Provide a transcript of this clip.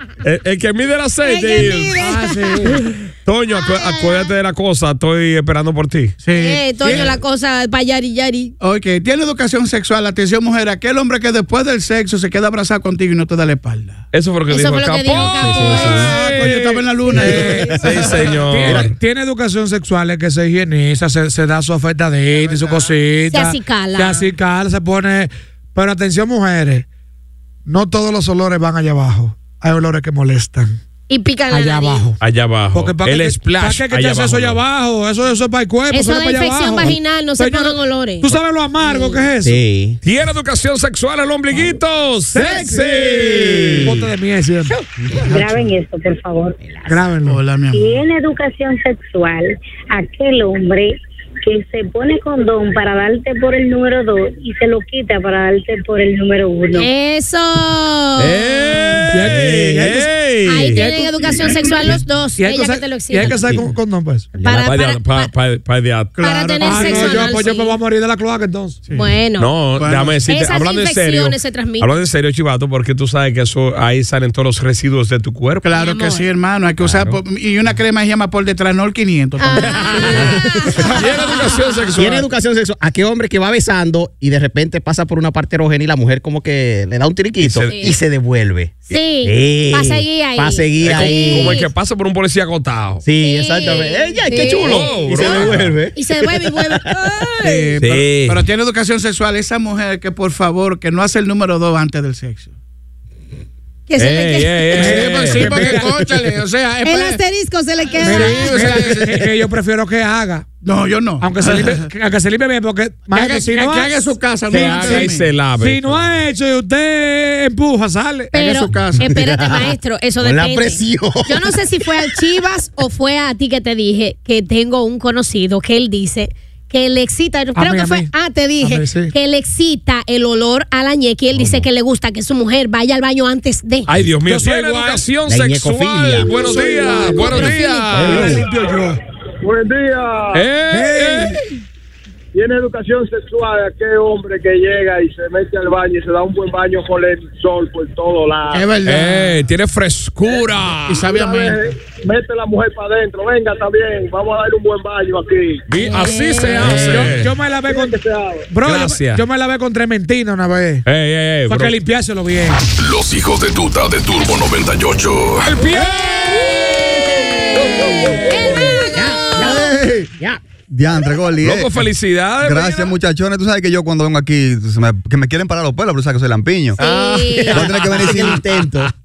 El, el que mide el aceite. El que mide. Ah, sí. Toño, acu- acuérdate de la cosa. Estoy esperando por ti. Eh, Toño, la cosa para Yari Yari. Ok, tiene educación sexual. Atención, mujer, aquel hombre que después del sexo se queda abrazado contigo y no te da la espalda. Eso fue lo que Eso dijo fue lo que dijo Capo. Ah, coño, estaba en la luna. Sí, señor. Tiene, tiene educación sexual es que se higieniza, se, se da su afeitadita y su cosita. Se acicala. Se acicala, se pone. Pero atención, mujeres. No todos los olores van allá abajo. Hay olores que molestan. Y pica la Allá nariz. abajo. Allá abajo. Porque para el que, splash. ¿Para qué que allá te hace eso abajo, allá no. abajo? Eso, eso es para el cuerpo. Eso no de para pues allá infección abajo. Pues vaginal, no se Señores, ponen olores. ¿Tú sabes lo amargo que es eso? Sí. Tiene educación sexual el ombliguito. Sexy. Ponte de miel siempre. Graben esto, por favor. Grábenlo. Ah, Hola, mi Tiene educación sexual aquel hombre que se pone condón para darte por el número dos y se lo quita para darte por el número uno. Eso. ¡Ey! ¡Ey! Ahí tienen educación sexual los dos. Y hay Ella que que te lo sa- y hay exige. que sacar con condón para eso. Para- Pa' de- pa- pa- pa' de- Para tener Ah, sexo no, yo, anal, pues yo sí. me voy a morir de la cloaca entonces. Bueno. No, déjame decirte, Esas hablando en serio, infecciones se transmiten. hablando en serio, Chivato, porque tú sabes que eso ahí salen todos los residuos de tu cuerpo. Claro que sí, hermano. Hay que usar. por- y una crema se llama por detranol 500. Ah. Tiene educación sexual. Ah, Tiene educación sexual. Aquel hombre que va besando y de repente pasa por una parte erógena y la mujer como que le da un tiriquito y se- se, devuelve. Sí. Sí. Para seguir ahí. Pa' seguir Es como- ahí. Como el que pasa por un policía agotado. Sí, exactamente. ¡Ey, ya, qué Sí. chulo! y se bro. devuelve. Y se devuelve y vuelve. Eh, Sí. Pero, pero tiene educación sexual esa mujer que, por favor, que no hace el número dos antes del sexo. Que se le Ey, quede- ey, ey, ey. Sí, porque, cónchale, o sea, es El para- asterisco se le queda. Sí, o sea, es- Es que yo prefiero que haga. no, yo no. Aunque se limpie, que- aunque se limpie bien, porque maestro, haga- si que no ha- haga su casa, si- no Se haga si- haga y se lave. si no ha hecho y usted empuja, sale. en Pero, su casa. espérate, maestro, eso Con la depende. presión. Yo no sé si fue al Chivas o fue a ti que te dije que tengo un conocido que él dice que le excita, creo mí, que a fue, mí. ah, te dije, A mí, sí. que le excita el olor a la ñeca y él dice que le gusta que su mujer vaya al baño antes de. Ay, Dios mío, Yo soy tiene igual. educación La sexual. ñecofilia. Buenos Soy días, igual. Ah, buenos Me días. limpio yo. Buen día. ¡Eh! Tiene educación sexual aquel hombre que llega y se mete al baño y se da un buen baño con el sol por todo lado. Es verdad. ¡Eh! Tiene frescura. y sabe a mí. Mete- eh, Mete la mujer para adentro. Venga también. Vamos a dar un buen baño aquí. Vi- Así Eh. se Yo, hace. Eh, yo me lavé con. Que se haga. Bro, yo, me- Gracias. yo me lavé con trementina una vez. ¡Ey, ey, ey! para bro. que limpiáselo bien. Los hijos de tuta de Turbo 98. ¡El pie! Eh, Ya. Diantre, Goli. eh. Loco, felicidades. Gracias, Medina. muchachones. Tú sabes que yo cuando vengo aquí, se me- que me quieren parar los pelos, pero tú sabes que soy lampiño. Sí. Voy a tener que venir sin Intento.